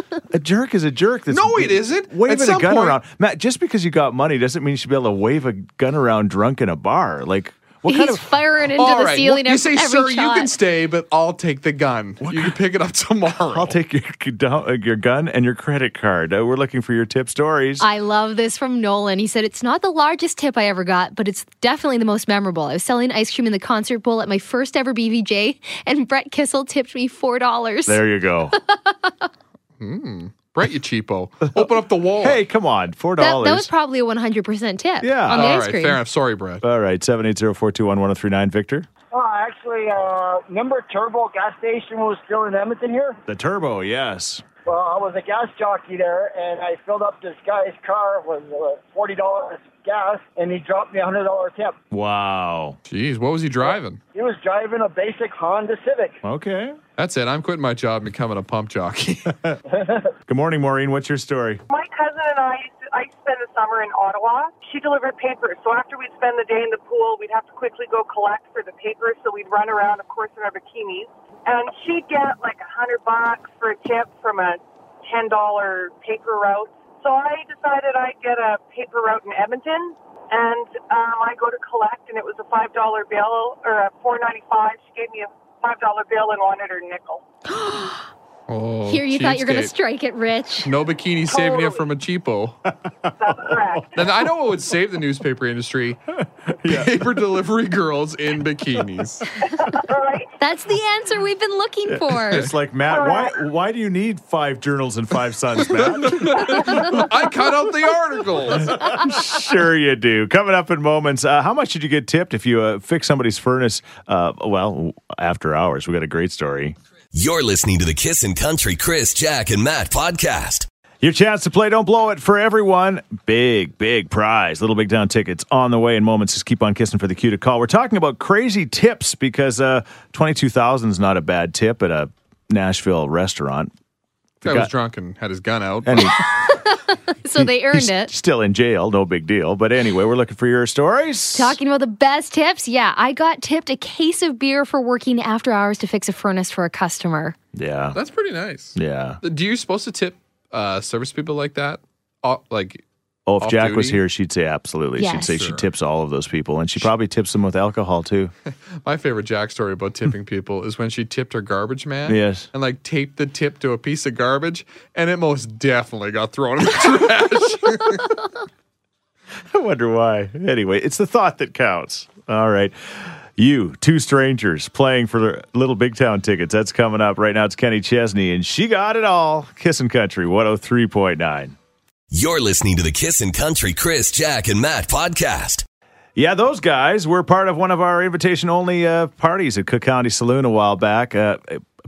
A jerk is a jerk. That's No, it isn't. At Waving a some gun point- around, Matt. Just because you got money doesn't mean you should be able to wave a gun around drunk in a bar. Like what He's kind of firing into All the right, ceiling well, you every, say, every sir, you shot. can stay, but I'll take the gun. You can pick it up tomorrow. I'll take your your gun and your credit card. Uh, we're looking for your tip stories. I love this from Nolan. He said, It's not the largest tip I ever got, but it's definitely the most memorable. I was selling ice cream in the concert bowl at my first ever BVJ, and Brett Kissel tipped me $4. there you go. Brett, you cheapo. Open up the wall. hey, come on, four that, that was dollars. probably a 100% tip. Yeah. On the All ice right, cream. fair enough. Sorry, Brett. All right, seven eight zero four two one one zero three nine. Victor, Uh, actually, uh, remember Turbo gas station was still in Edmonton here? the turbo. Yes. Well, I was a gas jockey there, and I filled up this guy's car with uh, forty dollars gas, and he dropped me a hundred dollar tip. Wow. Jeez, what was he driving? He was driving a basic Honda Civic. Okay. That's it. I'm quitting my job and becoming a pump jockey. Good morning, Maureen. What's your story? My cousin and I, I spent the summer in Ottawa. She delivered papers. So after we'd spend the day in the pool, we'd have to quickly go collect for the papers. So we'd run around, of course, in our bikinis. And she'd get like a hundred bucks for a tip from a ten dollar paper route. So I decided I'd get a paper route in Edmonton, and um, I go to collect, and it was a five dollar bill or a four ninety five. She gave me a five dollar bill and wanted her nickel. Oh, Here you thought you were going cheapskate. to strike it rich. No bikini saving you from a cheapo. That's correct. Then I know what would save the newspaper industry: paper delivery girls in bikinis. All right. That's the answer we've been looking for. It's like Matt. Why? Why do you need five journals and five sons, Matt? I cut out the articles. sure you do. Coming up in moments, uh, how much did you get tipped if you uh, fix somebody's furnace? Uh, well, after hours, we got a great story. You're listening to the Kissin' Country Chris, Jack, and Matt podcast. Your chance to play Don't Blow It for everyone. Big, big prize. Little Big Down tickets on the way in moments. Just keep on kissing for the cue to call. We're talking about crazy tips because uh, 22,000 is not a bad tip at a Nashville restaurant. Guy Forgot- was drunk and had his gun out. And he- so they he's earned it. still in jail, no big deal. But anyway, we're looking for your stories. Talking about the best tips, yeah, I got tipped a case of beer for working after hours to fix a furnace for a customer. Yeah. That's pretty nice. Yeah. Do you supposed to tip uh, service people like that? Uh, like, Oh, if Off Jack was duty? here, she'd say absolutely. She'd Yes. say she Sure. tips all of those people, and she probably tips them with alcohol too. my favorite Jack story about tipping people is when she tipped her garbage man. Yes. And like taped the tip to a piece of garbage, and it most definitely got thrown in the trash. I wonder why. Anyway, it's the thought that counts. All right. You, two strangers playing for the Little Big Town tickets. That's oh coming up. Right now, it's Kenny Chesney, and she got it all. Kissin' Country 103.9. You're listening to the Kissin' Country Chris, Jack, and Matt podcast. Yeah, those guys were part of one of our invitation only uh, parties at Cook County Saloon a while back. Uh,